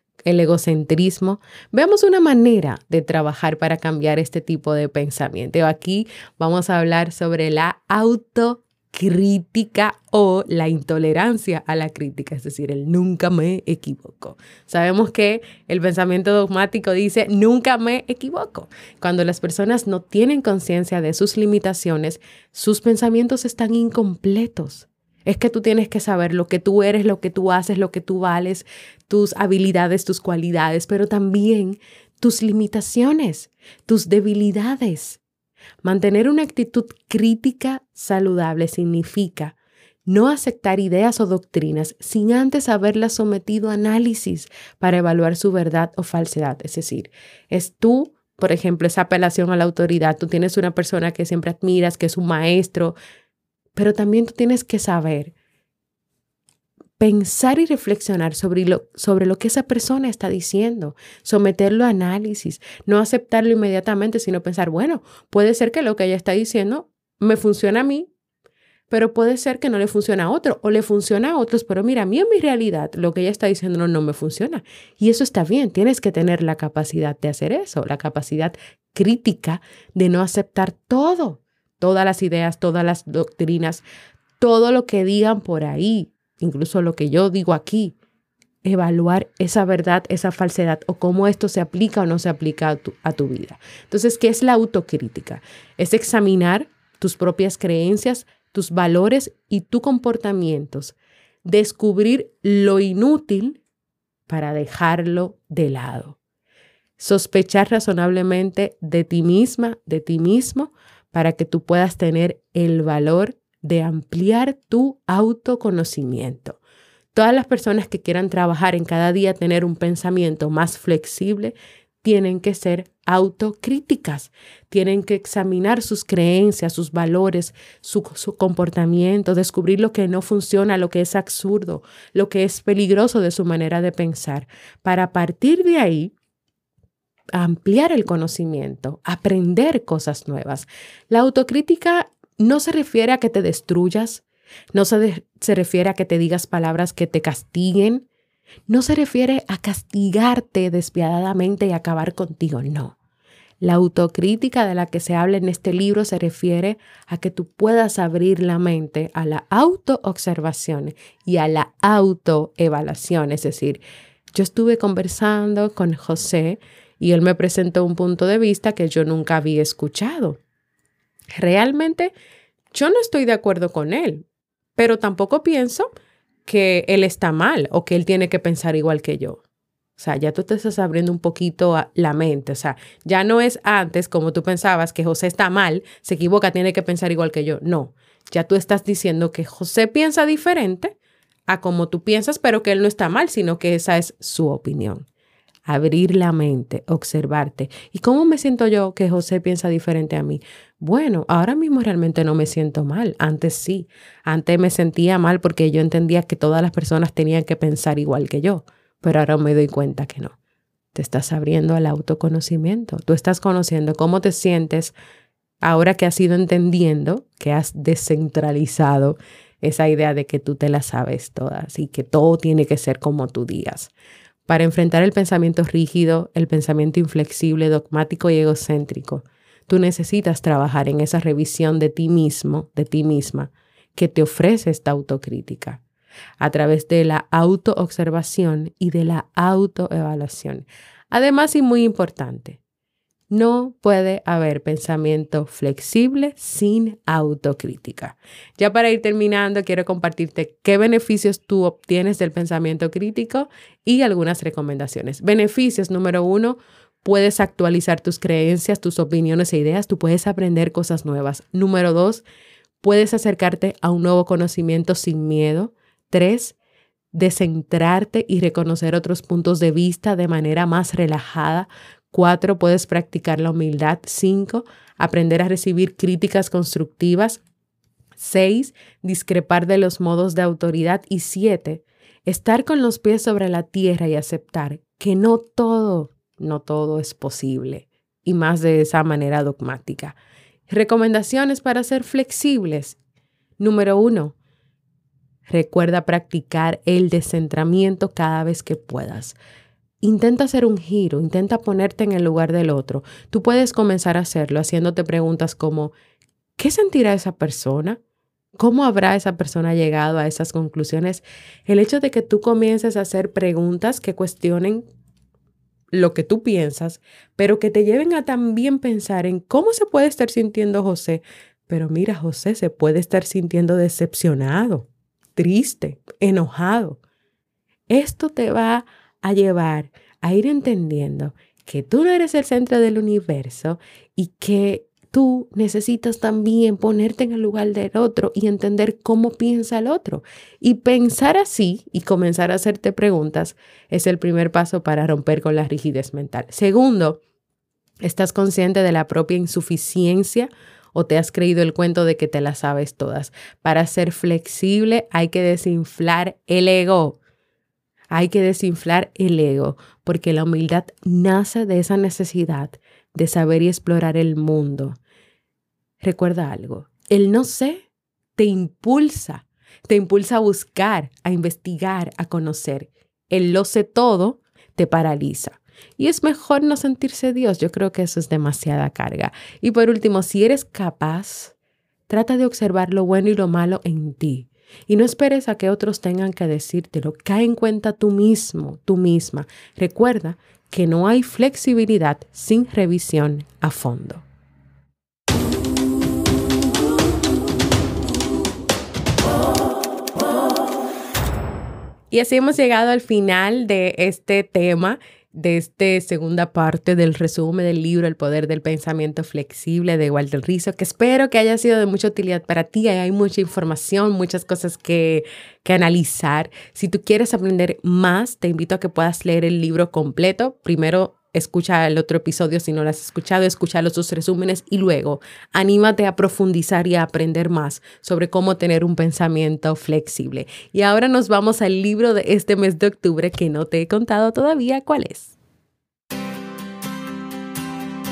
el egocentrismo, veamos una manera de trabajar para cambiar este tipo de pensamiento. Aquí vamos a hablar sobre la auto crítica o la intolerancia a la crítica, es decir, el nunca me equivoco. Sabemos que el pensamiento dogmático dice nunca me equivoco. Cuando las personas no tienen conciencia de sus limitaciones, sus pensamientos están incompletos. Es que tú tienes que saber lo que tú eres, lo que tú haces, lo que tú vales, tus habilidades, tus cualidades, pero también tus limitaciones, tus debilidades. Mantener una actitud crítica saludable significa no aceptar ideas o doctrinas sin antes haberlas sometido a análisis para evaluar su verdad o falsedad. Es decir, es tú, por ejemplo, esa apelación a la autoridad. Tú tienes una persona que siempre admiras, que es un maestro, pero también tú tienes que saber pensar y reflexionar sobre lo, sobre lo que esa persona está diciendo, someterlo a análisis, no aceptarlo inmediatamente, sino pensar, bueno, puede ser que lo que ella está diciendo me funciona a mí, pero puede ser que no le funcione a otro o le funciona a otros, pero mira, a mí en mi realidad lo que ella está diciendo no, no me funciona. Y eso está bien, tienes que tener la capacidad de hacer eso, la capacidad crítica de no aceptar todo, todas las ideas, todas las doctrinas, todo lo que digan por ahí, incluso lo que yo digo aquí, evaluar esa verdad, esa falsedad o cómo esto se aplica o no se aplica a tu, a tu, vida. Entonces, ¿qué es la autocrítica? Es examinar tus propias creencias, tus valores y tus comportamientos, descubrir lo inútil para dejarlo de lado, sospechar razonablemente de ti misma, de ti mismo, para que tú puedas tener el valor de ampliar tu autoconocimiento. Todas las personas que quieran trabajar en cada día tener un pensamiento más flexible tienen que ser autocríticas, tienen que examinar sus creencias, sus valores, su, su, comportamiento, descubrir lo que no funciona, lo que es absurdo, lo que es peligroso de su manera de pensar, para partir de ahí ampliar el conocimiento, aprender cosas nuevas. La autocrítica no se refiere a que te destruyas, no se, se, refiere a que te digas palabras que te castiguen, no se refiere a castigarte despiadadamente y acabar contigo, no. La autocrítica de la que se habla en este libro se refiere a que tú puedas abrir la mente a la autoobservación y a la autoevaluación. Es decir, yo estuve conversando con José y él me presentó un punto de vista que yo nunca había escuchado. Realmente yo no estoy de acuerdo con él, pero tampoco pienso que él está mal o que él tiene que pensar igual que yo. O sea, ya tú te estás abriendo un poquito la mente. O sea, ya no es antes como tú pensabas que José está mal, se equivoca, tiene que pensar igual que yo. No, ya tú estás diciendo que José piensa diferente a como tú piensas, pero que él no está mal, sino que esa es su opinión abrir la mente, observarte. ¿Y cómo me siento yo que José piensa diferente a mí? Bueno, ahora mismo realmente no me siento mal, antes sí, antes me sentía mal porque yo entendía que todas las personas tenían que pensar igual que yo, pero ahora me doy cuenta que no. Te estás abriendo al autoconocimiento, tú estás conociendo cómo te sientes ahora que has ido entendiendo, que has descentralizado esa idea de que tú te la sabes todas y que todo tiene que ser como tú digas. Para enfrentar el pensamiento rígido, el pensamiento inflexible, dogmático y egocéntrico, tú necesitas trabajar en esa revisión de ti mismo, de ti misma, que te ofrece esta autocrítica a través de la autoobservación y de la autoevaluación. Además, y muy importante, no puede haber pensamiento flexible sin autocrítica. Ya para ir terminando, quiero compartirte qué beneficios tú obtienes del pensamiento crítico y algunas recomendaciones. Beneficios número uno, puedes actualizar tus creencias, tus opiniones e ideas, tú puedes aprender cosas nuevas. Número dos, puedes acercarte a un nuevo conocimiento sin miedo. Tres, descentrarte y reconocer otros puntos de vista de manera más relajada, Cuatro, puedes practicar la humildad. Cinco, aprender a recibir críticas constructivas. Seis, discrepar de los modos de autoridad. Y siete, estar con los pies sobre la tierra y aceptar que no todo, no todo es posible. Y más de esa manera dogmática. Recomendaciones para ser flexibles. Número uno, recuerda practicar el descentramiento cada vez que puedas. Intenta hacer un giro, intenta ponerte en el lugar del otro. Tú puedes comenzar a hacerlo haciéndote preguntas como, ¿qué sentirá esa persona? ¿Cómo habrá esa persona llegado a esas conclusiones? El hecho de que tú comiences a hacer preguntas que cuestionen lo que tú piensas, pero que te lleven a también pensar en cómo se puede estar sintiendo José. Pero mira, José se puede estar sintiendo decepcionado, triste, enojado. Esto te va a llevar a ir entendiendo que tú no eres el centro del universo y que tú necesitas también ponerte en el lugar del otro y entender cómo piensa el otro. Y pensar así y comenzar a hacerte preguntas es el primer paso para romper con la rigidez mental. Segundo, estás consciente de la propia insuficiencia o te has creído el cuento de que te las sabes todas. Para ser flexible hay que desinflar el ego. Hay que desinflar el ego, porque la humildad nace de esa necesidad de saber y explorar el mundo. Recuerda algo, el no sé te impulsa, te impulsa a buscar, a investigar, a conocer. El lo sé todo te paraliza. Y es mejor no sentirse Dios. Yo creo que eso es demasiada carga. Y por último, si eres capaz, trata de observar lo bueno y lo malo en ti. Y no esperes a que otros tengan que decírtelo. Cae en cuenta tú mismo, tú misma. Recuerda que no hay flexibilidad sin revisión a fondo. Y así hemos llegado al final de este tema de esta segunda parte del resumen del libro El poder del pensamiento flexible de Walter Rizzo, que espero que haya sido de mucha utilidad para ti. Hay mucha información, muchas cosas que, que analizar. Si tú quieres aprender más, te invito a que puedas leer el libro completo. Primero escucha el otro episodio si no lo has escuchado, escucha los dos resúmenes y luego anímate a profundizar y a aprender más sobre cómo tener un pensamiento flexible. Y ahora nos vamos al libro de este mes de octubre que no te he contado todavía cuál es.